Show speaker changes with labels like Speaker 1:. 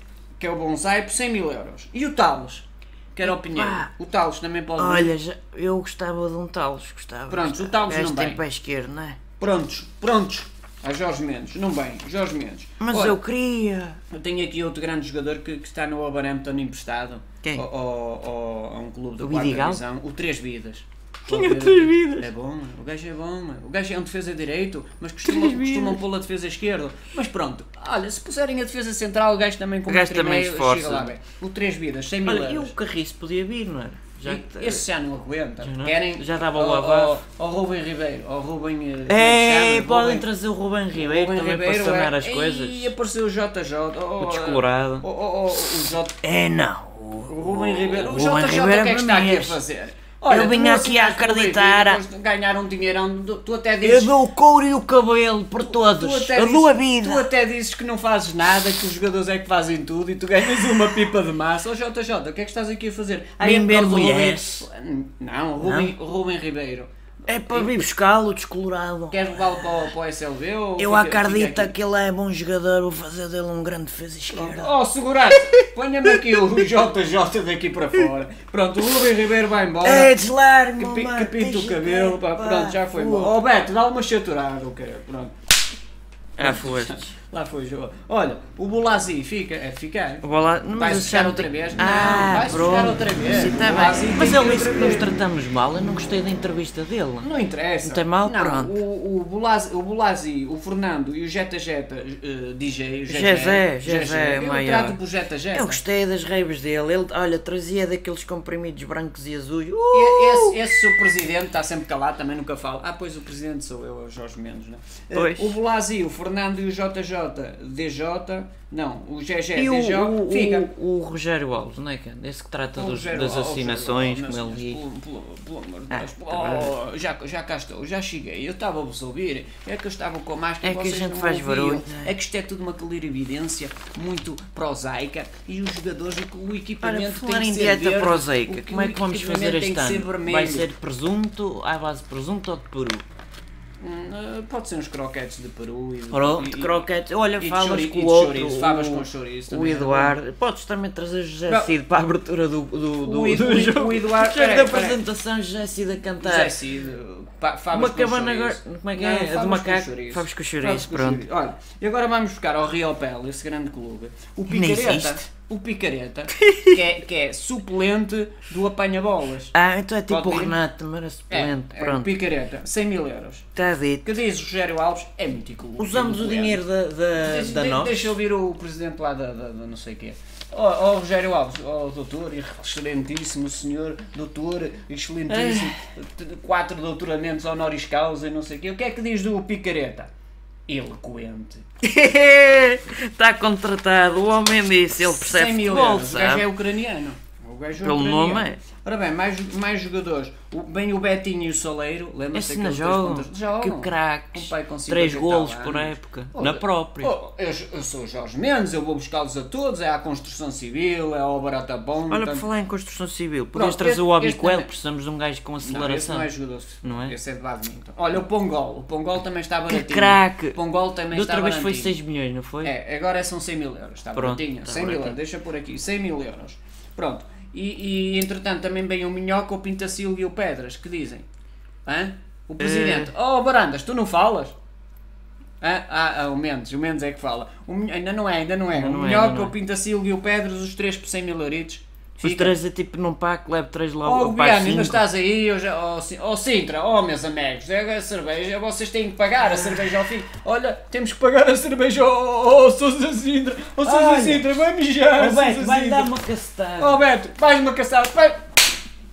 Speaker 1: que é o bonsai, por 100 mil euros. E o Talos, que era o Pinheiro. O Talos também pode vir.
Speaker 2: Olha, já- eu gostava de um Talos, gostava.
Speaker 1: Pronto,
Speaker 2: gostava.
Speaker 1: o Talos
Speaker 2: Gajo
Speaker 1: não
Speaker 2: tem
Speaker 1: vem.
Speaker 2: pé esquerdo, não é?
Speaker 1: Prontos, prontos. A Jorge Mendes, não bem, Jorge Mendes.
Speaker 2: Mas
Speaker 1: Olha,
Speaker 2: eu queria.
Speaker 1: Eu tenho aqui outro grande jogador que, que está no Wolverhampton emprestado.
Speaker 2: Quem?
Speaker 1: Ao, ao- ao- a um clube da
Speaker 2: O
Speaker 1: quarta
Speaker 2: Vidigal?
Speaker 1: divisão. O Três Vidas.
Speaker 2: Quem é o Três Vidas?
Speaker 1: É bom, o gajo é bom. O gajo é um defesa direito, mas costuma, costumam pô-lo a defesa esquerda. Mas pronto, olha, se puserem a defesa central, o gajo também com um
Speaker 2: O gajo
Speaker 1: metro e
Speaker 2: também
Speaker 1: meio
Speaker 2: esforça.
Speaker 1: chega lá bem. O Três Vidas, 100 mil
Speaker 2: Olha, e
Speaker 1: euros.
Speaker 2: o Carriço podia vir, não era? Já que-
Speaker 1: Esse já não aguenta.
Speaker 2: não?
Speaker 1: Querem?
Speaker 2: Já dava o
Speaker 1: Ó-
Speaker 2: abafo.
Speaker 1: ó- ó Rubem Ribeiro, ao Rubem. eh, como é que
Speaker 2: É,
Speaker 1: chama?
Speaker 2: podem
Speaker 1: Rubem-
Speaker 2: trazer o Ruben Ribeiro
Speaker 1: Rubem
Speaker 2: também
Speaker 1: Ribeiro,
Speaker 2: para sanar
Speaker 1: é.
Speaker 2: as coisas.
Speaker 1: E apareceu o JJ. Oh,
Speaker 2: O descolorado.
Speaker 1: oh, oh, oh, o J-
Speaker 2: É, não. O
Speaker 1: o Rubem Ribeiro. O
Speaker 2: Ruben
Speaker 1: JJ, o que
Speaker 2: Ribeiro
Speaker 1: é que está aqui a
Speaker 2: Menezes.
Speaker 1: fazer? Olha,
Speaker 2: Eu vim
Speaker 1: tu não
Speaker 2: aqui a
Speaker 1: aceitaste o convite e
Speaker 2: acreditar.
Speaker 1: depois de Ganhar um dinheirão, tu- tu até
Speaker 2: Eu
Speaker 1: dizes.
Speaker 2: dou o couro e o cabelo por
Speaker 1: tu
Speaker 2: todos.
Speaker 1: até
Speaker 2: Eu dou a
Speaker 1: dizes- Tu
Speaker 2: vida.
Speaker 1: até dizes que não fazes nada, que os jogadores é que fazem tudo e tu ganhas uma pipa de massa. Ó JJ, o que é que estás aqui a fazer? Ah,
Speaker 2: Vim
Speaker 1: é por
Speaker 2: ver
Speaker 1: causa do
Speaker 2: mulheres.
Speaker 1: Rubem- Não, o Rubem, o Rubem Ribeiro.
Speaker 2: É para vir buscá-lo descolorado.
Speaker 1: Queres levá-lo para, o- para o SLV ou.
Speaker 2: Eu
Speaker 1: fica-
Speaker 2: acredito
Speaker 1: fica aqui?
Speaker 2: que ele é bom jogador, vou fazer dele um grande defesa esquerda.
Speaker 1: Oh, segurado! Ponha-me aqui o JJ daqui para fora. Pronto, o Rubem Ribeiro vai embora.
Speaker 2: É, deslargue-me,
Speaker 1: Capi-
Speaker 2: mano,
Speaker 1: Capita o
Speaker 2: deixa
Speaker 1: cabelo,
Speaker 2: quieto,
Speaker 1: pá, pronto, já foi
Speaker 2: fogo.
Speaker 1: embora. Ó Beto, dá uma chaturada, o quê? Pronto,
Speaker 2: Ah, foste.
Speaker 1: lá foi o jogo. Olha, o Bolazi fica, é ficar.
Speaker 2: Vou lá. Não,
Speaker 1: Vai
Speaker 2: mas
Speaker 1: jogar
Speaker 2: já
Speaker 1: outra
Speaker 2: tem-
Speaker 1: vez? Não,
Speaker 2: Ah,
Speaker 1: vai
Speaker 2: pronto.
Speaker 1: jogar outra vez.
Speaker 2: Sim, tá
Speaker 1: Não,
Speaker 2: bem.
Speaker 1: assim tem
Speaker 2: Mas
Speaker 1: que
Speaker 2: ele disse que
Speaker 1: aprender.
Speaker 2: nos tratamos mal. Eu não gostei da entrevista dele.
Speaker 1: Não interessa.
Speaker 2: Não tem mal?
Speaker 1: Não,
Speaker 2: Pronto.
Speaker 1: O, o, Bolazi, o Bolazi, o Fernando e o Jeta Jeta eh, DJ, o
Speaker 2: Jezé,
Speaker 1: Jezé,
Speaker 2: Jezé,
Speaker 1: Eu
Speaker 2: maior.
Speaker 1: trato por Jeta Jeta.
Speaker 2: Eu gostei das raves dele. Ele, olha, trazia daqueles comprimidos brancos e azuis. Uh!
Speaker 1: E- Esse, esse seu presidente está sempre calado, também nunca fala. Ah, pois o presidente sou eu, é o Jorge Mendes, né? Eh,
Speaker 2: Pois.
Speaker 1: O Blasi, o Fernando e o JJ, DJ, não, o GG,
Speaker 2: E o,
Speaker 1: DJ,
Speaker 2: o,
Speaker 1: é fica.
Speaker 2: o, o Rogério Alves, não é que? Esse que trata
Speaker 1: O
Speaker 2: dos-
Speaker 1: Rogério
Speaker 2: das
Speaker 1: Alves,
Speaker 2: assinações,
Speaker 1: Rogério
Speaker 2: como
Speaker 1: Alves,
Speaker 2: ele diz.
Speaker 1: pelo- pelo- pelo amor de
Speaker 2: Ah,
Speaker 1: Deus.
Speaker 2: tá
Speaker 1: Oh, já, já cá estou, já cheguei. Eu estava a vos ouvir, é que eu estava com a máscara.
Speaker 2: É que a
Speaker 1: vocês
Speaker 2: gente
Speaker 1: não
Speaker 2: faz
Speaker 1: ouviam.
Speaker 2: barulho, não é?
Speaker 1: É que isto é tudo uma clarividência muito prosaica e os jogadores, o equipamento
Speaker 2: Olha,
Speaker 1: tem
Speaker 2: falar
Speaker 1: que
Speaker 2: em
Speaker 1: ser
Speaker 2: dieta
Speaker 1: verde,
Speaker 2: prosaica,
Speaker 1: o-
Speaker 2: como é que
Speaker 1: o
Speaker 2: vamos
Speaker 1: equipamento
Speaker 2: fazer
Speaker 1: tem que
Speaker 2: este
Speaker 1: ser
Speaker 2: ano? Vai
Speaker 1: vermelho.
Speaker 2: ser presunto, à base de presunto ou de peru?
Speaker 1: Hum, eh, Pode ser uns croquetes de peru e de,
Speaker 2: Pronto,
Speaker 1: e- e-
Speaker 2: croquetes. Olha,
Speaker 1: e de
Speaker 2: falas
Speaker 1: chouri-
Speaker 2: com
Speaker 1: e
Speaker 2: o
Speaker 1: de
Speaker 2: outro.
Speaker 1: chouriço,
Speaker 2: o-
Speaker 1: favas com chouriço
Speaker 2: O
Speaker 1: também é bom.
Speaker 2: Eduardo. Podes também trazer José
Speaker 1: Não.
Speaker 2: Cid para a abertura do, do, do,
Speaker 1: O Edu-
Speaker 2: do
Speaker 1: o Edu-
Speaker 2: jogo.
Speaker 1: o Eduardo-
Speaker 2: Cheiro
Speaker 1: peraí,
Speaker 2: da
Speaker 1: peraí.
Speaker 2: apresentação, José Cid a
Speaker 1: José
Speaker 2: cantar.
Speaker 1: Cid, pa- favas
Speaker 2: Uma
Speaker 1: com
Speaker 2: cabana
Speaker 1: chouriço.
Speaker 2: agora- como é que
Speaker 1: Não,
Speaker 2: é?
Speaker 1: favas
Speaker 2: A do
Speaker 1: com
Speaker 2: macaco,
Speaker 1: chouriço.
Speaker 2: favas com chouriço,
Speaker 1: Favas com
Speaker 2: pronto.
Speaker 1: chouriço. Olha, e agora vamos buscar ao Rio Pel, esse grande clube. O
Speaker 2: Nem
Speaker 1: Picareta,
Speaker 2: existe.
Speaker 1: o Picareta, que é, que é suplente do apanha-bolas.
Speaker 2: Ah, então é tipo
Speaker 1: Pode
Speaker 2: o
Speaker 1: ir?
Speaker 2: Renato, mas era suplente.
Speaker 1: é, é o
Speaker 2: Pronto,
Speaker 1: Picareta, 100 mil euros.
Speaker 2: está dito.
Speaker 1: Que diz Rogério Alves, é mítico.
Speaker 2: Usamos o dinheiro da, da,
Speaker 1: é. Deixa-
Speaker 2: da
Speaker 1: de-
Speaker 2: nós.
Speaker 1: Deixa eu ouvir o presidente lá da, da- da não sei o quê. Ó ó, Rogério Alves, ó doutor, excelentíssimo senhor, doutor, excelentíssimo,
Speaker 2: Ah.
Speaker 1: t- quatro doutoramentos honoris causa e não sei o quê. O que é que diz do Picareta? Eloquente.
Speaker 2: Está contratado, o homem disse, ele percebe
Speaker 1: 100 mil
Speaker 2: futebol,
Speaker 1: euros. O gajo é
Speaker 2: sabe?
Speaker 1: ucraniano. O gajo é
Speaker 2: Pelo
Speaker 1: ucraniano.
Speaker 2: nome é.
Speaker 1: Ora bem, mais, mais jogadores. O, bem o Betinho e o Soleiro, lembra-se
Speaker 2: Esse não
Speaker 1: daqueles
Speaker 2: jogam,
Speaker 1: dois pontas? Jogam.
Speaker 2: que craques,
Speaker 1: Um pai com 50
Speaker 2: três
Speaker 1: e tal
Speaker 2: golos por
Speaker 1: anos.
Speaker 2: época,
Speaker 1: Oh,
Speaker 2: na própria.
Speaker 1: oh, eu, eu sou o Jorge Mendes, eu vou buscá-los a todos, é à construção civil, é ao Barata Bom.
Speaker 2: Olha, por
Speaker 1: portanto-
Speaker 2: falar em construção civil, podias
Speaker 1: Pronto,
Speaker 2: trazer o
Speaker 1: este- este
Speaker 2: Obiquel,
Speaker 1: também-
Speaker 2: precisamos de um gajo com
Speaker 1: não, esse
Speaker 2: aceleração.
Speaker 1: não é jogador. de futebol,
Speaker 2: Não é?
Speaker 1: Esse é de badminton. Olha, o Pongol. O Pongol também está baratinho.
Speaker 2: craque!
Speaker 1: O Pongol também
Speaker 2: De outra
Speaker 1: está
Speaker 2: vez foi
Speaker 1: baratinho.
Speaker 2: 6 milhões, não foi?
Speaker 1: É, agora são 100 mil euros, está
Speaker 2: Pronto, tá
Speaker 1: prontinho.
Speaker 2: está
Speaker 1: 100 mil
Speaker 2: baratinho.
Speaker 1: euros, deixa por aqui, 100 mil euros. Pronto. E, e, entretanto também vem o Minhoca, o Pintacil e o Pedras, que dizem. Hã?
Speaker 2: Eh,
Speaker 1: O presidente. Oh Barandas, tu não falas? Hã? Ah, ah, o Mendes, o Mendes é que fala. O Minho- ainda não é, ainda não é. o
Speaker 2: não é,
Speaker 1: Minhoca,
Speaker 2: ainda não é.
Speaker 1: o Pintacil e o Pedras, os três por 100 mil euritos.
Speaker 2: Os
Speaker 1: Fica-
Speaker 2: 3 é tipo num pack, levo 3
Speaker 1: Oh,
Speaker 2: logo, eu pago
Speaker 1: Guilherme, ainda
Speaker 2: 5.
Speaker 1: estás aí, eu já, oh, Cin- oh, Sintra, oh meus amigos, é a cerveja, vocês têm que pagar a cerveja ao fim. Olha, temos que pagar a cerveja, oh, oh Sousa Sintra, oh Sousa
Speaker 2: Olha.
Speaker 1: Sintra, vai mijar,
Speaker 2: Oh,
Speaker 1: Sousa
Speaker 2: Beto, vai
Speaker 1: Sintra.
Speaker 2: dar uma cacetada.
Speaker 1: Oh Beto, vais-me caçar, vai.